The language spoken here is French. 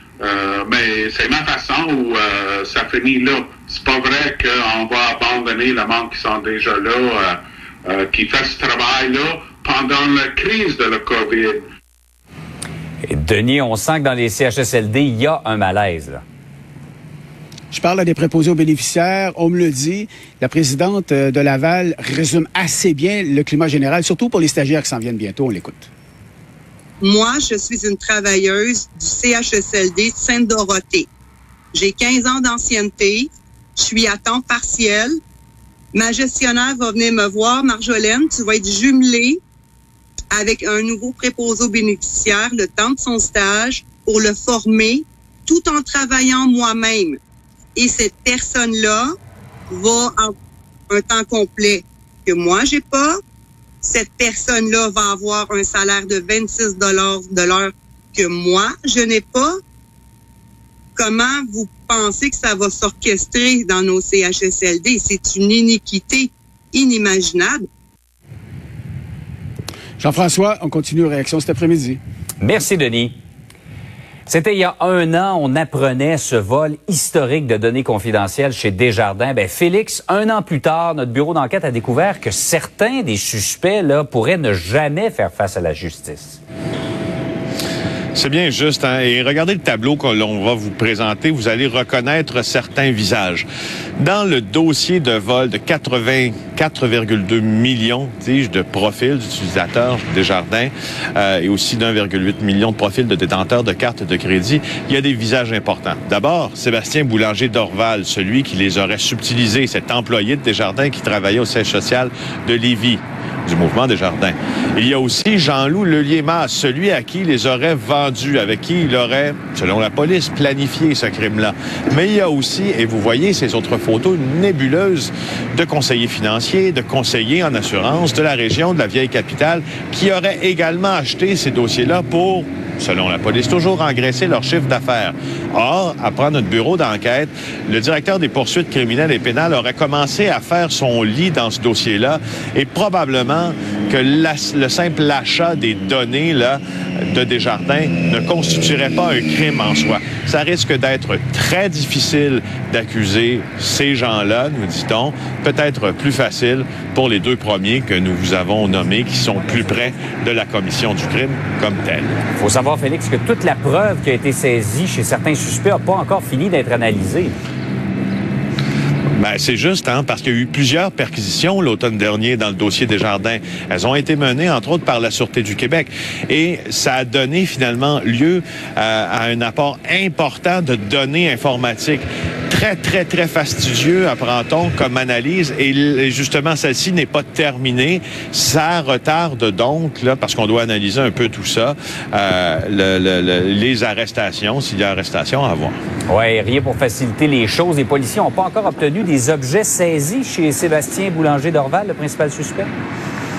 euh, mais c'est ma façon ou euh, ça finit là. C'est pas vrai qu'on va abandonner le monde qui sont déjà là, qui fait ce travail-là pendant la crise de la COVID. Et Denis, on sent que dans les CHSLD, il y a un malaise. Là. Je parle à des préposés aux bénéficiaires. On me le dit. La présidente euh, de Laval résume assez bien le climat général, surtout pour les stagiaires qui s'en viennent bientôt. On l'écoute. Moi, je suis une travailleuse du CHSLD Sainte-Dorothée. J'ai 15 ans d'ancienneté. Je suis à temps partiel. Ma gestionnaire va venir me voir. Marjolaine, tu vas être jumelée avec un nouveau préposé aux bénéficiaires le temps de son stage pour le former tout en travaillant moi-même et cette personne-là va en un temps complet que moi j'ai pas. Cette personne-là va avoir un salaire de 26 dollars de l'heure que moi je n'ai pas. Comment vous pensez que ça va s'orchestrer dans nos CHSLD C'est une iniquité inimaginable. Jean-François, on continue réaction cet après-midi. Merci Denis. C'était il y a un an, on apprenait ce vol historique de données confidentielles chez Desjardins. Ben, Félix, un an plus tard, notre bureau d'enquête a découvert que certains des suspects là, pourraient ne jamais faire face à la justice. C'est bien juste. Hein? Et regardez le tableau que l'on va vous présenter. Vous allez reconnaître certains visages. Dans le dossier de vol de 84,2 millions, dis-je, de profils d'utilisateurs des jardins euh, et aussi d'1,8 million de profils de détenteurs de cartes de crédit, il y a des visages importants. D'abord, Sébastien Boulanger d'Orval, celui qui les aurait subtilisés, cet employé de Desjardins qui travaillait au siège social de Lévis Il y a aussi Jean-Loup Lelier-Mas, celui à qui il les aurait vendus, avec qui il aurait, selon la police, planifié ce crime-là. Mais il y a aussi, et vous voyez ces autres photos, une nébuleuse de conseillers financiers, de conseillers en assurance de la région de la vieille capitale qui auraient également acheté ces dossiers-là pour selon la police, toujours engraisser leur chiffre d'affaires. Or, après notre bureau d'enquête, le directeur des poursuites criminelles et pénales aurait commencé à faire son lit dans ce dossier-là et probablement que le simple achat des données là, de Desjardins ne constituerait pas un crime en soi. Ça risque d'être très difficile d'accuser ces gens-là, nous dit-on, peut-être plus facile pour les deux premiers que nous vous avons nommés qui sont plus près de la commission du crime comme tel. Il faut savoir, Félix, que toute la preuve qui a été saisie chez certains suspects n'a pas encore fini d'être analysée. Ben, c'est juste, hein, parce qu'il y a eu plusieurs perquisitions l'automne dernier dans le dossier des jardins. Elles ont été menées, entre autres, par la Sûreté du Québec. Et ça a donné finalement lieu à, à un apport important de données informatiques très, très, très fastidieux, apprend-on, comme analyse. Et justement, celle-ci n'est pas terminée. Ça retarde donc, là, parce qu'on doit analyser un peu tout ça, euh, le, le, les arrestations, s'il y a arrestation à avoir. Oui, rien pour faciliter les choses. Les policiers n'ont pas encore obtenu des objets saisis chez Sébastien Boulanger d'Orval, le principal suspect?